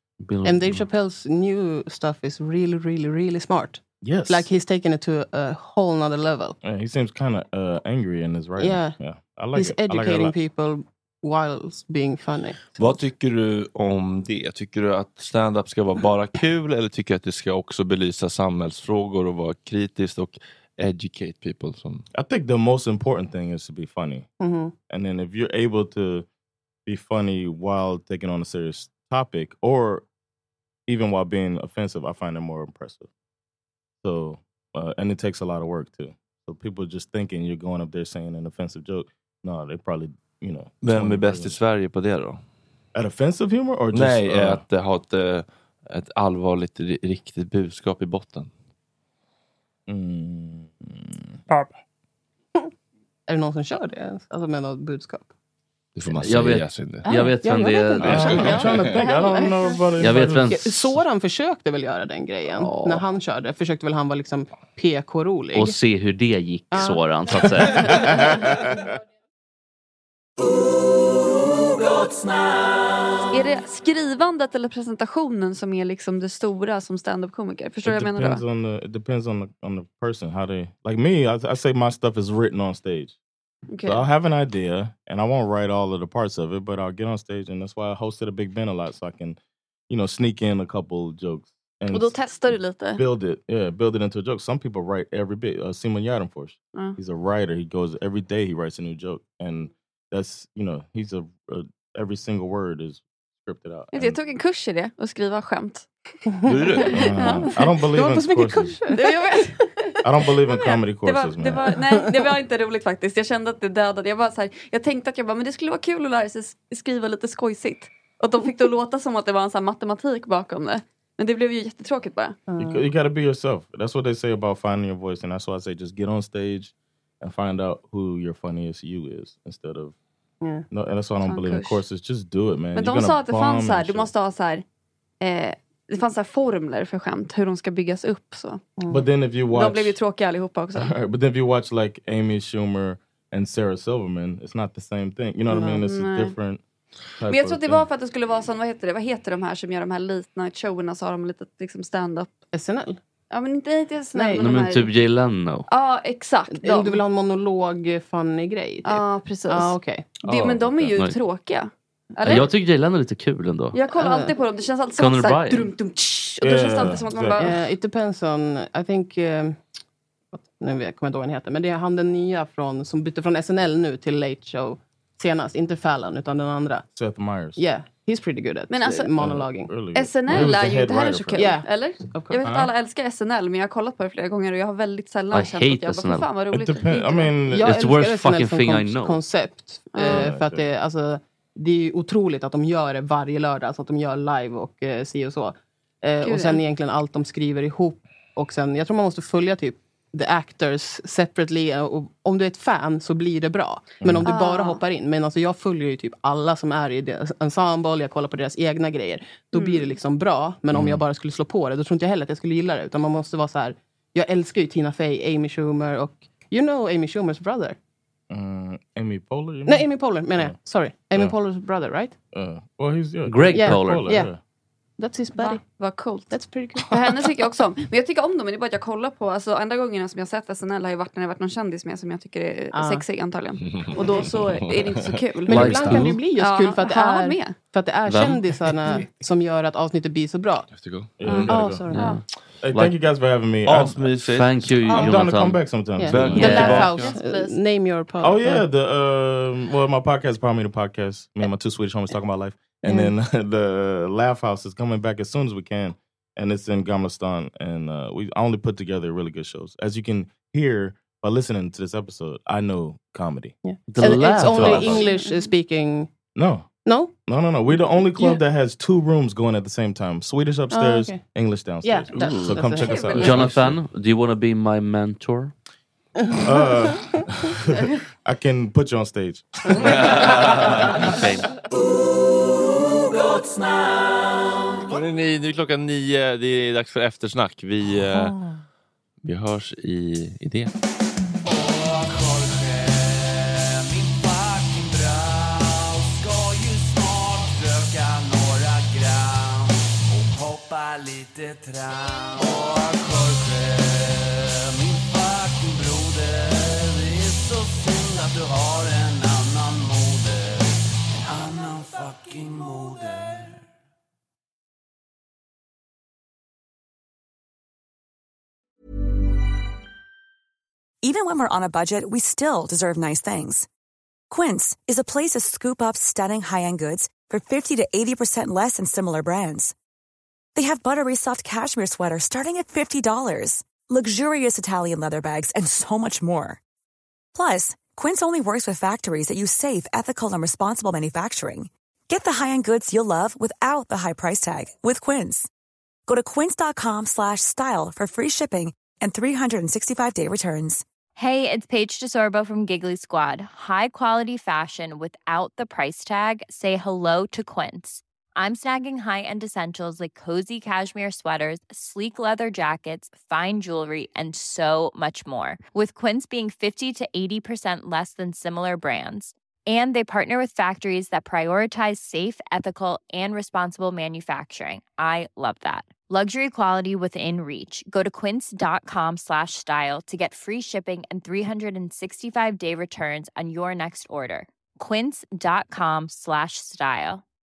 Bill And Dave Chappelle's new stuff is really, really, really smart. Yes. Like he's taken it to a, a whole nother level. Yeah, he seems kind of uh, angry in his writing. Yeah. yeah. I like he's it. I like it a educating lot. people whilst being funny. Vad tycker du om det? Tycker du att stand-up ska vara bara kul eller tycker du att det ska också belysa samhällsfrågor och vara kritiskt och educate people? Som... I think the most important thing is to be funny. Mm-hmm. And then if you're able to be funny while taking on a serious topic or even while being offensive, I find it more impressive. So, uh, and it takes a lot of work too. So people just thinking you're going up there saying an offensive joke. No, they probably, you know. Vem är bäst i Sverige på det då? At offensive humor or just Nej, uh, att eh, ha ett, eh, ett allvarligt, ri- riktigt budskap i botten. mm. Är det någon som kör det ens? Alltså med något budskap? Det får man Jag säga, vet- Cindy. jag vet vem det är. I'm trying to think. I don't know about it. Jag vet vem- Soran försökte väl göra den grejen. När han körde försökte väl han vara liksom PK-rolig. Och se hur det gick, Ja. Soran, så att säga. Är det skrivandet eller presentationen som är liksom det stora som standup-komiker? Förstår du it vad jag menar depends då? on the it depends on the on the person how they like me. I, I say my stuff is written on stage, Okay. so I'll have an idea and I won't write all of the parts of it, but I'll get on stage and that's why I hosted a Big Ben a lot so I can, you know, sneak in a couple of jokes Och and då testar du lite? build it. Yeah, build it into a joke. Some people write every bit. Uh, Simon Gärdenfors, Mm. he's a writer. He goes every day. He writes a new joke, and that's you know he's a, a every single word is scripted out. Jag tog en kurs i det, att skriva skämt. Do you? Uh, I don't believe in courses. Jag vet. I don't believe in comedy Det courses, var, det man. var, nej, det var inte roligt faktiskt. Jag kände att det dödade. Jag, bara så här, jag tänkte att jag bara, men det skulle vara kul att lära sig s- skriva lite skojsigt. Och de fick det att låta som att det var en sån här matematik bakom det. Men det blev ju jättetråkigt bara. You, got to be yourself. That's what they say about finding your voice, and that's why I say just get on stage and find out who your funniest you is instead of. Yeah. No, and that's why I don't Fan, believe in kush. courses. Just do it, man. Men You're de gonna sa att det bomb fanns så här, and du shit. måste ha så här, eh, det fanns så här formler för skämt, hur de ska byggas upp. Så. But then if you De watch- blev ju tråkiga allihopa också. All right, but then if you watch like Amy Schumer and Sarah Silverman, it's not the same thing. You know what I mean? It's a Nej. different. type Men jag of tror att det thing. var för att det skulle vara sån, vad heter det, vad heter de här som gör de här late night showerna så har de lite liksom stand-up. SNL? Ja men inte, inte SNL. Nej, de men här- typ Jay Leno. Ja, exakt. Om du vill ha en monolog funny grej typ. Ja, precis. Ja, okej. Det, men de är ju Nej. tråkiga. Eller? Jag tycker Jay Leno är lite kul ändå. Jag kollar Ja. alltid på dem. Det känns alltid Conan som såhär O'Brien. dum dum tsch, och då känns det alltid som att man bara... Eh, it depends on, I think... eh, vad- nu vet- kommer jag inte ihåg vad han heter, men det är han den nya från, som bytte från SNL nu till Late Show senast. Inte Fallon, utan den andra. Seth Meyers. Yeah, he's pretty good at Men men alltså- monologing. SNL är ju inte heller så kul. Yeah. Eller? Jag vet att alla älskar SNL men jag har kollat på det flera gånger och jag har väldigt sällan I känt att jag hate bara, "Fy SNL. fan vad roligt. It depends. I mean, Jag It's the älskar worst SNL fucking som thing kon- I know. koncept. Ah. eh, för att det, är- alltså, det är ju otroligt att de gör det varje lördag. Alltså att de gör live och eh, si och så. Eh, Gud, och sen ja. egentligen allt de skriver ihop. Och sen, jag tror man måste följa typ the actors separately. eh, Och om du är ett fan så blir det bra. Men om du Mm. bara Ah. hoppar in. Men alltså, jag följer ju typ alla som är i deras ensemble. Jag kollar på deras egna grejer. Då blir det Mm. liksom bra. Men om jag bara skulle slå på det, då tror inte jag heller att jag skulle gilla det. Utan man måste vara så här. Jag älskar ju Tina Fey, Amy Schumer och You know Amy Schumers brother? Uh, Amy Poehler. you Nej, mean? Amy Poehler menar jag. Sorry. Amy Ja. Poehlers brother, right? Uh, well, he's yeah. Yeah. yeah. Yeah. That's his buddy. Vad coolt. That's pretty cool. Och henne tycker jag också om. Men jag tycker om dem, men det är bara att jag kollar på. Alltså andra gångerna som jag har sett SNL har ju varit när det har varit någon kändis med som jag tycker är Ah. sexig antagligen. Och då så är det inte så kul. Men ibland kan det ju bli just Ja, kul för att det han var är, med. för att det är Vem? kändisarna som gör att avsnittet blir så bra. Yeah, we Mm. gotta Oh, go. sorry. Yeah. Hey, Like- thank you guys for having me. Asmysigt. Thank you, I'm down to Jonathan. come back sometime. Yeah. too. Välkommen The tillbaka. Laugh House. eh, Name your pod. Oh yeah, the um, well, my podcast, Power Meter Podcast. Me and my two Swedish homies talking about life, and Mm-hmm. then the Laugh House is coming back as soon as we can, and it's in Gamlestan, and uh, we I only put together really good shows. As you can hear by listening to this episode, I know comedy. Yeah. And it's only English eh, speaking. No. No. No, no, no. We're the only club that has two rooms going at the same time: Swedish upstairs, Oh, okay. English downstairs. Yeah, that's- so that's come it. check us out, Jonathan, do you wanna be my mentor? Uh, I can put you on stage. Okay. gott snack. Hörrni, ni, nu är klockan nio. Det är dags för eftersnack. Vi, eh, vi hörs i, i det. Lite tram Och Jorge, min fucking broder Det är så synd att du har en annan moder En annan fucking moder Even when we're on a budget, we still deserve nice things. Quince is a place to scoop up stunning high-end goods for 50 to 80% less than similar brands. They have buttery soft cashmere sweaters starting at $50, luxurious Italian leather bags, and so much more. Plus, Quince only works with factories that use safe, ethical, and responsible manufacturing. Get the high-end goods you'll love without the high price tag with Quince. Go to quince.com slash style for free shipping and 365-day returns. Hey, it's Paige DeSorbo from Giggly Squad. High quality fashion without the price tag. Say hello to Quince. I'm snagging high-end essentials like cozy cashmere sweaters, sleek leather jackets, fine jewelry, and so much more. With Quince being 50 to 80% less than similar brands. And they partner with factories that prioritize safe, ethical, and responsible manufacturing. I love that. Luxury quality within reach. Go to quince.com slash style to get free shipping and 365 day returns on your next order. Quince.com slash style.